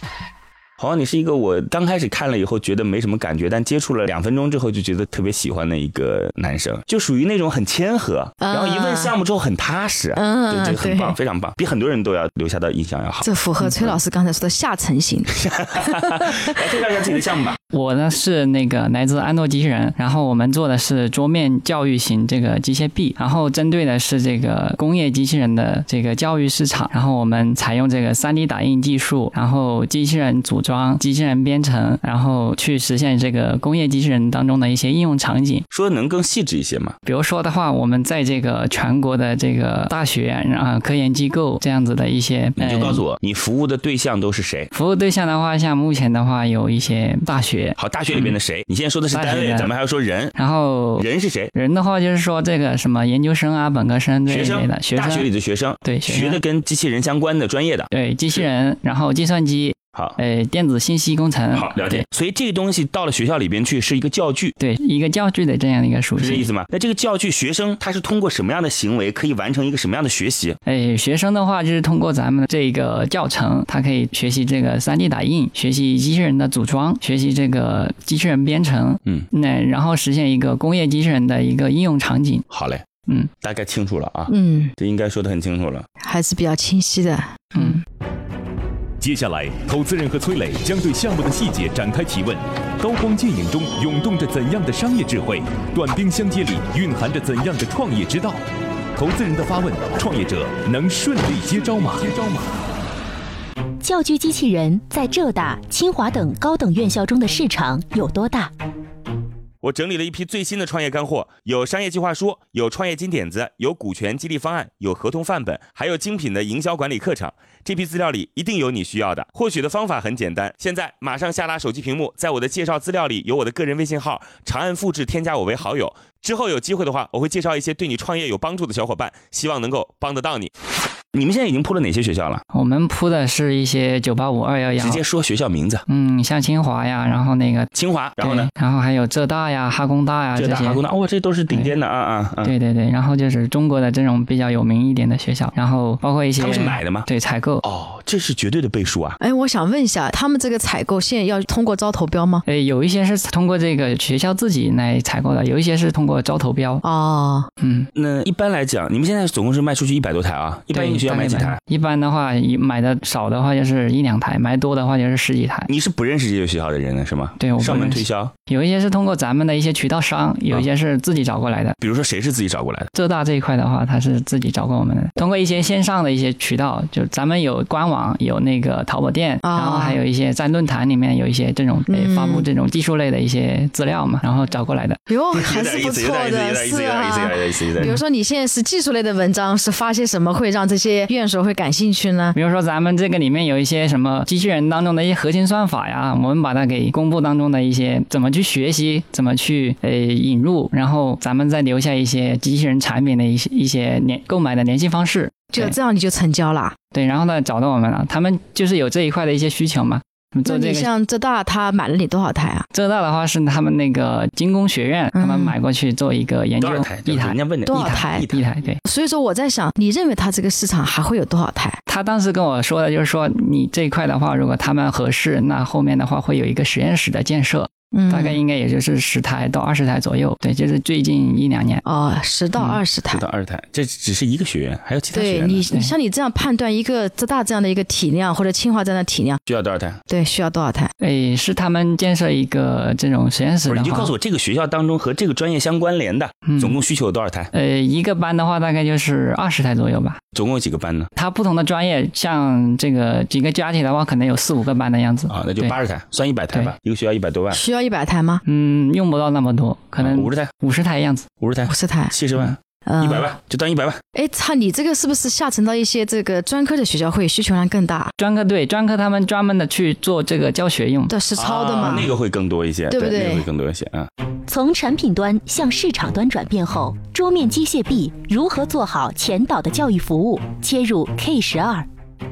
黄黄，你是一个我刚开始看了以后觉得没什么感觉，但接触了两分钟之后就觉得特别喜欢的一个男生，就属于那种很谦和，然后一问项目之后很踏实，嗯嗯啊对，这个很棒，嗯对非常棒，比很多人都要留下的印象要好。这符合崔老师刚才说的下沉型。来介绍一下自己的项目吧。我呢是那个来自安诺机器人，然后我们做的是桌面教育型这个机械臂，然后针对的是这个工业机器人的这个教育市场，然后我们采用这个 3D 打印技术，然后机器人组装、机器人编程，然后去实现这个工业机器人当中的一些应用场景。说的能更细致一些吗？比如说的话，我们在这个全国的这个大学啊、科研机构这样子的一些，呃你就告诉我。我，你服务的对象都是谁？服务对象的话，像目前的话有一些大学，好，大学里面的谁？你现在说的是嗯大学单里位，面哦咱们还要说人，然后人是谁？人的话就是说这个什么研究生啊、本科生这学一类生的，学大学里生，的学生，对学学生的跟机器人相关的专业的。对机器人，然后计算机，好，呃，电子信息工程，好，了解。所以这个东西到了学校里边去是一个教具。对，对一个教具的这样的一个属是这意性。思吗？那这个教具，学生他是通过什么样的行为可以完成一个什么样的学习？哎，学生的话就是通过咱们的这个教程，他可以学习这个 3D 打印，学习机器人的组装，学习这个机器人编程，嗯，那然后实现一个工业机器人的一个应用场景。好嘞，嗯，大概清楚了啊，嗯，这应该说的很清楚了。还是比较清晰的。嗯，接下来，投资人和崔磊将对项目的细节展开提问。刀光剑影中涌动着怎样的商业智慧？短兵相接里蕴含着怎样的创业之道？投资人的发问，创业者能顺利接招吗？接招吗？教具机器人在浙大、清华等高等院校中的市场有多大？我整理了一批最新的创业干货，有商业计划书，有创业金点子，有股权激励方案，有合同范本，还有精品的营销管理课程。这批资料里一定有你需要的。获取的方法很简单，现在马上下拉手机屏幕，在我的介绍资料里有我的个人微信号，长按复制添加我为好友。之后有机会的话，我会介绍一些对你创业有帮助的小伙伴，希望能够帮得到你。你们现在已经铺了哪些学校了？我们铺的是一些九八五二幺幺直，接说学校名字，嗯，像清华呀，然后那个清华，然后呢？对？然后还有浙大呀、哈工大呀浙这大、些哈。工大，哦，这都是顶尖的啊啊啊！对对对，然后就是中国的这种比较有名一点的学校，然后包括一些他们是买的吗对，采购。哦，这是绝对的背书啊！哎，我想问一下，他们这个采购现在要通过招投标吗？呃，有一些是通过这个学校自己来采购的，有一些是通过招投标。哦，嗯，那一般来讲，你们现在总共是卖出去一百多台啊，一般对应你需要大买概几百分台？一般的话，一买的少的话就是一两台，买多的话就是十几台。你是不认识这些学校的人的是吗？对我不上门认识推销，有一些是通过咱们的一些渠道商，有一些是自己找过来的。比如说谁是自己找过来的？浙大这一块的话，它是自己找过我们的，通过一些线上的一些渠道，就咱们有官网，有那个淘宝店，啊然后还有一些在论坛里面有一些这种、嗯呃、发布这种技术类的一些资料嘛，然后找过来的。哟，有还是点不意思，错有点意思，有的，点意是思，有啊。点意思，嗯有点意思，有点比意如思。说你现在是技术类的文章，是发些什么会让这些院士会感兴趣呢？比如说咱们这个里面有一些什么机器人当中的一些核心算法呀，我们把它给公布当中的一些怎么去学习，怎么去呃引入，然后咱们再留下一些机器人产品的一些一些联购买的联系方式。就对这样你就成交啦。对，然后呢找到我们了，他们就是有这一块的一些需求嘛。那那么做这你个像浙大，他买了你多少台啊？浙大的话是他们那个精工学院，嗯他们买过去做一个研究多少嗯台？，一就是台哎人家问的，多少一台一一台对。所以说我在想，你认为他这个市场还会有多少台？他当时跟我说的就是说，你这一块的话，如果他们合适，那后面的话会有一个实验室的建设，嗯，大概应该也就是十台到二十台左右。对，就是最近一两年。哦，十到嗯二十台不。到二台，这只是一个学院，还有其他学对院呢你，对你像你这样判断一个浙大这样的一个体量，或者清华这样的体量，需要多少台？对，需要多少台？诶，哎是他们建设一个这种实验室不的话，是，你就告诉我这个学校当中和这个专业相关联的，嗯总共需求有多少台？呃，一个班的话大概就是二十台左右吧。总共有几个班呢？它不同的专业，像这个几个加起来的话，可能有四五个班的样子啊，那就对八十台，算一百台吧。一个学校一百多万，需要一百台吗？嗯，用不到那么多，可能啊五十台，五十台样子。五十台五，十台，七十万，嗯，啊一百。万，就当一百万。哎，操，你这个是不是下沉到一些这个专科的学校会需求量更大？专科对专科，他们专门的去做这个教学用。对，实操的嘛。啊那个会更多一些，对不对那个会更多一些啊。从产品端向市场端转变后，桌面机械臂如何做好前导的教育服务？切入 K 十二。